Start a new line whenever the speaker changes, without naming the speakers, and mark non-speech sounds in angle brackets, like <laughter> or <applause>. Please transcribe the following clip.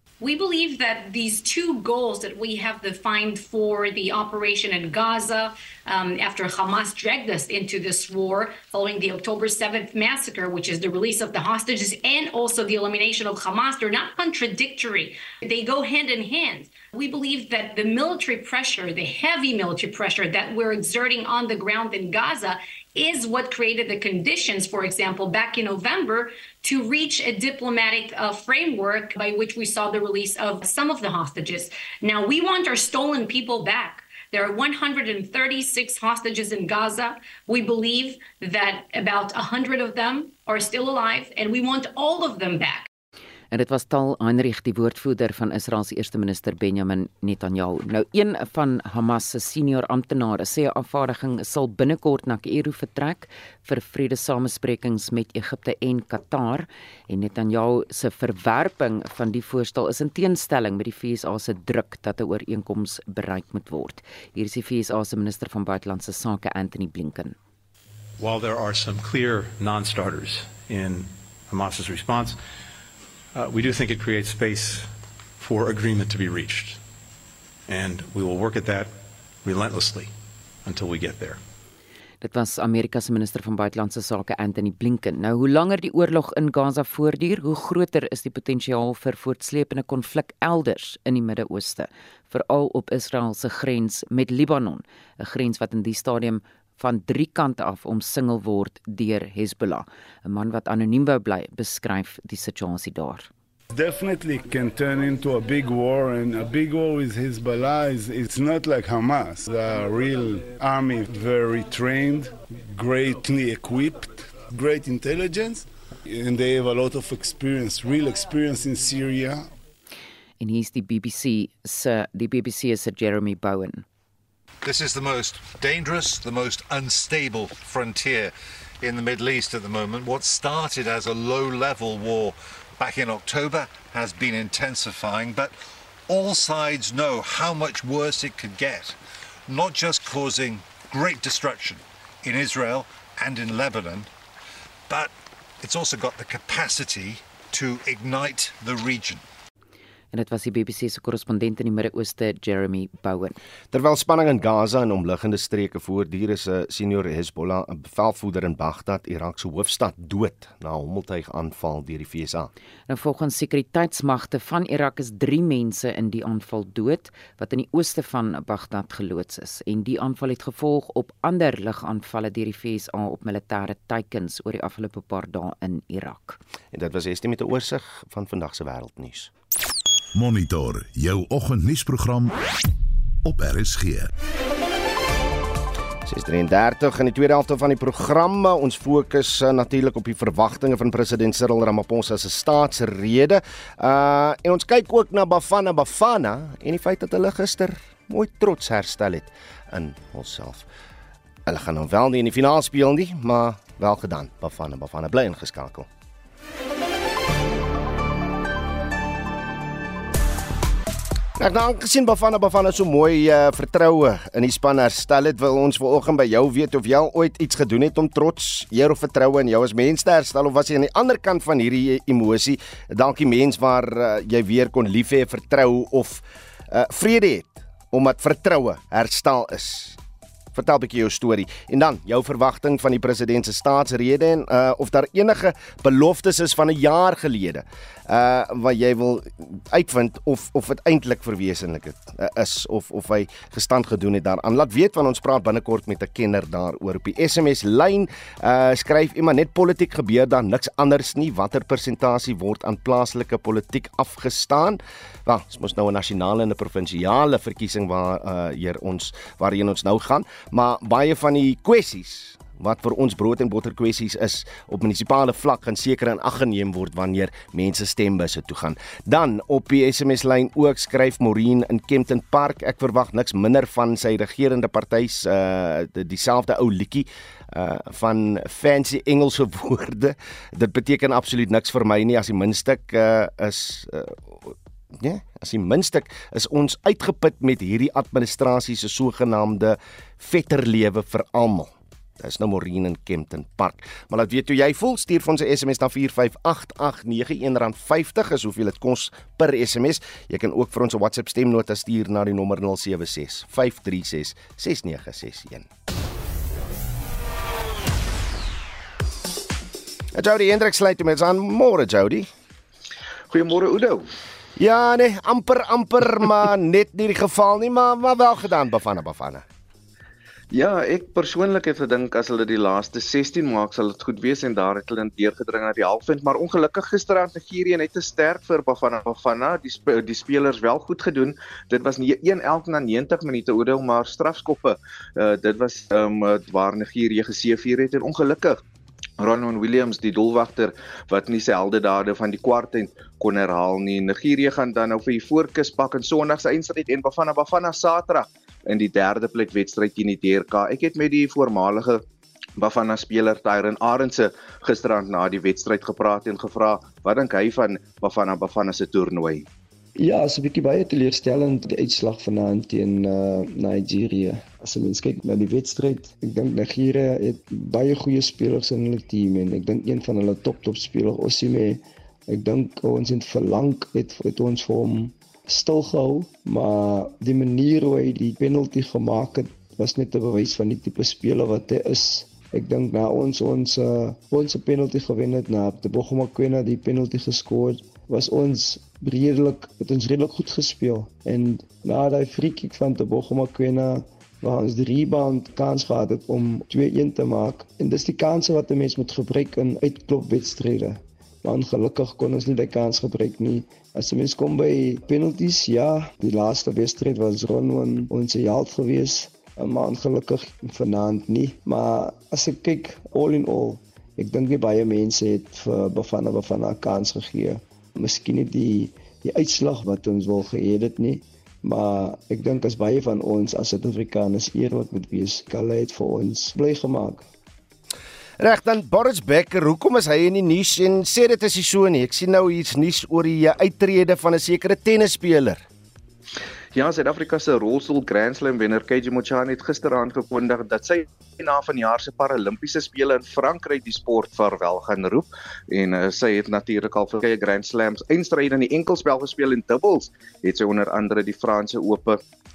We believe that these two goals that we have defined for the operation in Gaza, um, after Hamas dragged us into this war following the October 7th massacre, which is the release of the hostages and also the elimination of Hamas, they're not contradictory. They go hand in hand. We believe that the military pressure, the heavy military pressure that we're exerting on the ground in Gaza, is what created the conditions, for example, back in November to reach a diplomatic uh, framework by which we saw the release of some of the hostages. Now, we want our stolen people back. There are 136 hostages in Gaza. We believe that about 100 of them are still alive, and we want all of them back.
En dit was Tal Heinrich, die woordvoerder van Israel se eerste minister Benjamin Netanyahu. Nou een van Hamas se senior amptenare sê 'n afvaardiging sal binnekort na Kaïro vertrek vir vredesamesprekings met Egipte en Qatar en Netanyahu se verwerping van die voorstel is in teenstelling met die VSA se druk dat 'n ooreenkoms bereik moet word. Hier is die VSA se minister van buitelandse sake Anthony Blinken.
While there are some clear non-starters in Hamas's response, uh, we do think it creates space for agreement to be reached. And we will work at that relentlessly until we get there.
Dit was Amerika se minister van buitelandse sake Anthony Blinken. Nou hoe langer die oorlog in Gaza voortduur, hoe groter is die potensiaal vir voortsleepende konflik elders in die Midde-Ooste, veral op Israel se grens met Libanon, 'n grens wat in die stadium van drie kante af omsingel word deur Hezbollah. 'n Man wat anoniem wou bly, beskryf die situasie daar.
Definitely can turn into a big war, and a big war with Hezbollah is it's not like Hamas. The real army, very trained, greatly equipped, great intelligence, and they have a lot of experience, real experience in Syria.
En hier's die BBC se die BBC se Jeremy Bowen.
This is the most dangerous, the most unstable frontier in the Middle East at the moment. What started as a low level war back in October has been intensifying, but all sides know how much worse it could get, not just causing great destruction in Israel and in Lebanon, but it's also got the capacity to ignite the region.
En dit was die BBC se korrespondent in die Midde-Ooste Jeremy Bowen.
Terwyl spanning in Gaza en omliggende streke voortduur is 'n senior Hezbollah, bevelvoerder in Baghdad, Irak se hoofstad, dood na 'n hommeltuig aanval deur die VSA.
Nou volgens sekuriteitsmagte van Irak is 3 mense in die aanval dood wat in die ooste van Baghdad geloods is en die aanval het gevolg op ander lugaanvalle deur die VSA op militêre teikens oor die afgelope paar dae in Irak.
En dit was estie met 'n oorsig van vandag se wêreldnuus.
Monitor jou oggendnuusprogram op RSG.
6:33 in die tweede helfte van die program. Ons fokus uh, natuurlik op die verwagtinge van president Cyril Ramaphosa se staatsrede. Uh en ons kyk ook na Bafana Bafana en die feit dat hulle gister mooi trots herstel het in homself. Hulle gaan nou wel nie in die finaal speel nie, maar wel gedaan. Bafana Bafana bly ingeskakel. Ek dank gesien Bafana Bafana so mooi uh, vertroue in die span herstel het. Wil ons vanoggend by jou weet of jy ooit iets gedoen het om trots, eer of vertroue in jou as mens te herstel of was jy aan die ander kant van hierdie emosie, dalk die mens waar uh, jy weer kon lief hê, vertrou of uh, vrede het omdat vertroue herstel is. Vertel 'n bietjie jou storie en dan jou verwagting van die president se staatsrede en uh, of daar enige beloftes is van 'n jaar gelede uh wat jy wil uitvind of of dit eintlik verwesenlik het uh, is of of hy gestand gedoen het daaraan. Laat weet van ons praat binnekort met 'n kenner daaroor op die SMS lyn. Uh skryf iemand net politiek gebeur dan niks anders nie. Watter persentasie word aan plaaslike politiek afgestaan? Wel, ons moet nou 'n nasionale en 'n provinsiale verkiesing waar uh hier ons waarheen ons nou gaan, maar baie van die kwessies wat vir ons brood en botter kwessies is op munisipale vlak gaan seker in ag geneem word wanneer mense stembusse toe gaan. Dan op die SMS lyn ook skryf Maureen in Kempton Park, ek verwag niks minder van sy regerende party se uh, dieselfde ou liedjie uh van fancy Engelse <laughs> woorde. Dit beteken absoluut niks vir my nie as die minstuk uh is uh, nee, as die minstuk is ons uitgeput met hierdie administrasie se sogenaamde vetterlewe vir almal. Dis nou Morien in Kempton Park. Maar laat weet hoe jy voel, stuur vir ons 'n SMS na 45889 R50 is hoeveel dit kos per SMS. Jy kan ook vir ons 'n WhatsApp stemnota stuur na die nommer 076 536 6961. Jody Hendrik sluit met aan môre Jody.
Goeiemôre Udo.
Ja nee, amper amper <laughs> maar net nie die geval nie, maar maar wel gedaan Bafana Bafana.
Ja, ek persoonlik het gedink as hulle die laaste 16 maak sal dit goed wees en daar het hulle deurgedring na die halfpunt, maar ongelukkig gisteraand Nigerië net te sterk vir Bafana Bafana, die sp die spelers wel goed gedoen. Dit was nie 1 elk na 90 minute oordeel, maar strafskoppe. Uh, dit was ehm um, waar Nigerië geseëvier het en ongelukkig Ronwen Williams die doelwagter wat nie sy helde dade van die kwart en kon herhaal nie. Nigerië gaan dan nou vir die voorkus pak in Sondag se eindstryd en Bafana Bafana Saterdag in die derde plek wedstryd teen die DRK. Ek het met die voormalige Bafana speler Tyron Arendse gisterand na die wedstryd gepraat en gevra wat dink hy van Bafana Bafana se toernooi.
Ja, so 'n bietjie baie teleurstellend die uitslag vanaand teen uh, Nigeria. As jy mens kyk na die wedstryd, ek dink Nigeria het baie goeie spelers in hulle team en ek dink een van hulle top top spelers Osimhen, ek dink ons het verlang het, het ons vir hom stil gehou, maar die manier hoe hy die penalty gemaak het, was net 'n bewys van die tipe speler wat hy is. Ek dink na ons ons uh, ons penalty gewen het na die Bochum-Aquena die penalty geskoor was ons redelik het ons redelik goed gespeel en na daai free kick van die Bochum-Aquena waar ons die rebound kans gehad het om 2-1 te maak en dis die kanse wat 'n mens moet gebruik in uitklopwedstryde. Maar ongelukkig kon ons nie daai kans gebruik nie. As mens kom by penalties, ja, die laaste wedstryd was Ronwen ons held gewees, maar ongelukkig vanaand nie. Maar as ek kyk all in all, ek dink nie baie mense het vir Bafana Bafana kans gegee. Miskien nie die die uitslag wat ons wil gehad het nie, maar ek dink as baie van ons as Suid-Afrikaners eer wat moet wees, hulle het vir ons bly gemaak.
Reg dan Boris Becker, hoekom is hy in die nuus en sê dit is nie so nie. Ek sien nou hier's nuus oor die uittrede van 'n sekere tennisspeler.
Ja, Suid-Afrika se rolstoel Grand Slam wenner KG Mochani het gister aangekondig dat sy na vanjaar se Paralimpiese spele in Frankryk die sport vaarwel gaan roep en uh, sy het natuurlik al vir Grand Slams eindstryde in die enkelspel gespeel en dubbels het sy onder andere die Franse Ope